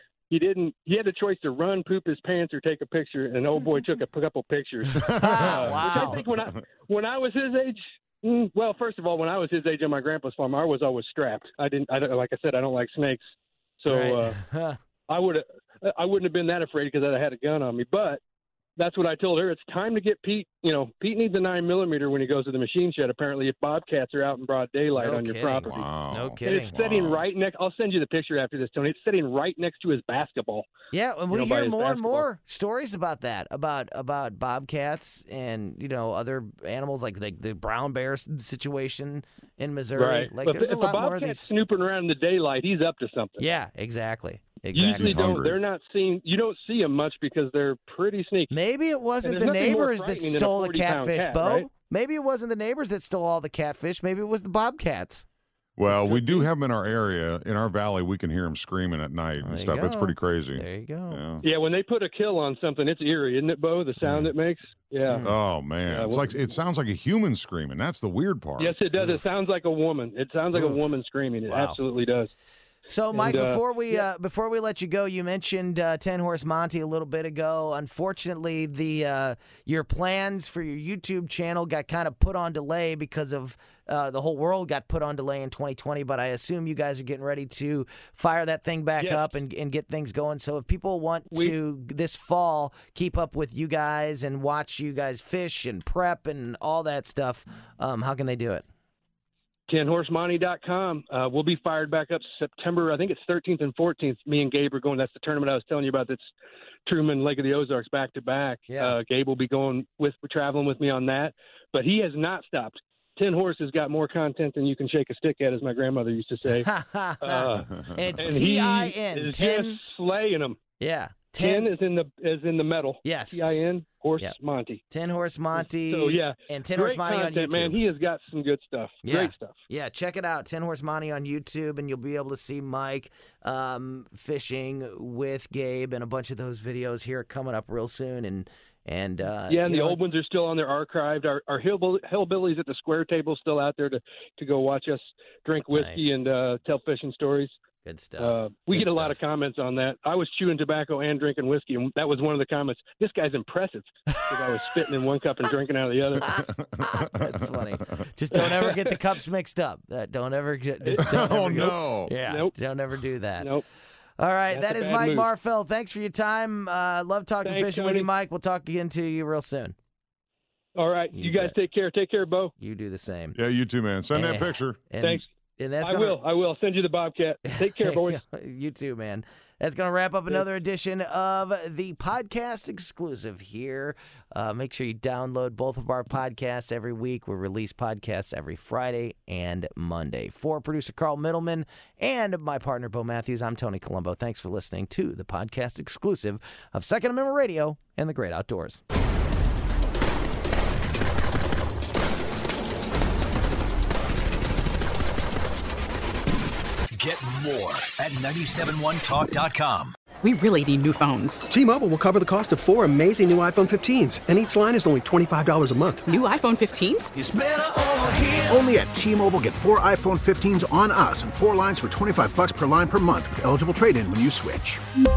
He didn't. He had a choice to run, poop his pants, or take a picture. And old boy took a couple pictures. Uh, Which I think when I when I was his age, well, first of all, when I was his age on my grandpa's farm, I was always strapped. I didn't. I like I said, I don't like snakes. So uh, I would I wouldn't have been that afraid because I had a gun on me. But that's what I told her. It's time to get Pete. You know, Pete needs a nine millimeter when he goes to the machine shed. Apparently, if bobcats are out in broad daylight No on your kidding. property. Wow. No And kidding. it's sitting right next. I'll send you the picture after this, Tony. It's sitting right next to his basketball. Yeah, and we know, hear his more and more stories about that, about about bobcats and you know other animals like like the brown bear situation in Missouri. Right. Like but there's if a lot more of bobcat's these. snooping around in the daylight, he's up to something. Yeah, exactly. You Exactly. usually don't. They're not seen. You don't see them much because they're pretty sneaky. Maybe it wasn't the there's nothing more neighbors that frightening than a stole the catfish, cat, Bo. right? Maybe it wasn't the neighbors that stole all the catfish. Maybe it was the bobcats. Well, we do have them in our area, in our valley. We can hear them screaming at night and you stuff. It's pretty crazy. There you go. Yeah. Yeah, when they put a kill on something, it's eerie, isn't it, Bo? The sound mm. it makes. Yeah. Mm. Oh man, Yeah, it's well- like it sounds like a human screaming. That's the weird part. Yes, it does. It sounds like a woman. It sounds like a woman screaming. It Wow. absolutely does. So, Mike, And, uh, before we yeah. uh, before we let you go, you mentioned uh, Tin Horse Monty a little bit ago. Unfortunately, the uh, your plans for your YouTube channel got kind of put on delay because of uh, the whole world got put on delay in 2020. But I assume you guys are getting ready to fire that thing back Yes. up and, and get things going. So, if people want We- to this fall keep up with you guys and watch you guys fish and prep and all that stuff, um, how can they do it? tinhorsemonty.com. Uh, we'll be fired back up September, I think it's 13th and 14th. Me and Gabe are going. That's the tournament I was telling you about. That's Truman Lake of the Ozarks back to back. Yeah. Uh, Gabe will be going with traveling with me on that, but he has not stopped. Tin Horse has got more content than you can shake a stick at, as my grandmother used to say. Uh, and it's T I N tin. slaying them. Yeah, Tin is in the is in the metal. Yes. T I N Horse Yep. Monty. Tin Horse Monty. So yeah, and Tin Horse great Monty on YouTube. man. He has got some good stuff. Yeah. Great stuff. yeah, check it out. Tin Horse Monty on YouTube, and you'll be able to see Mike um, fishing with Gabe and a bunch of those videos here coming up real soon. And and uh, yeah, and the know, old ones are still on there archived. Our, our hillbill, hillbillies at the square table still out there to, to go watch us drink whiskey Nice. and uh, tell fishing stories. Good stuff. Uh, we Good get a lot of comments on that. I was chewing tobacco and drinking whiskey, and that was one of the comments. This guy's impressive because I was spitting in one cup and drinking out of the other. That's funny. Just don't ever get the cups mixed up. Uh, don't ever get. Just don't oh ever go- no. Yeah, Nope. don't ever do that. Nope. All right, That's that a is bad Mike move. Marfell. Thanks for your time. Uh, love talking Thanks, fishing with you, Mike. We'll talk again to you real soon. All right, You you, guys bet. take care. Take care, Bo. You do the same. Yeah, you too, man. Send Hey. that picture. And, Thanks. And that's I gonna, will. I will send you the bobcat. Take care, boys. you too, man. That's going to wrap up another edition of the podcast exclusive here. Uh, make sure you download both of our podcasts every week. We release podcasts every Friday and Monday. For producer Carl Middleman and my partner Bo Matthews, I'm Tony Colombo. Thanks for listening to the podcast exclusive of Second Amendment Radio and the Great Outdoors. More at 971talk.com. We really need new phones. T-Mobile will cover the cost of four amazing new iPhone 15s, and each line is only $25 a month. New iPhone 15s? Only at T-Mobile get four iPhone 15s on us and four lines for 25 bucks per line per month with eligible trade-in when you switch.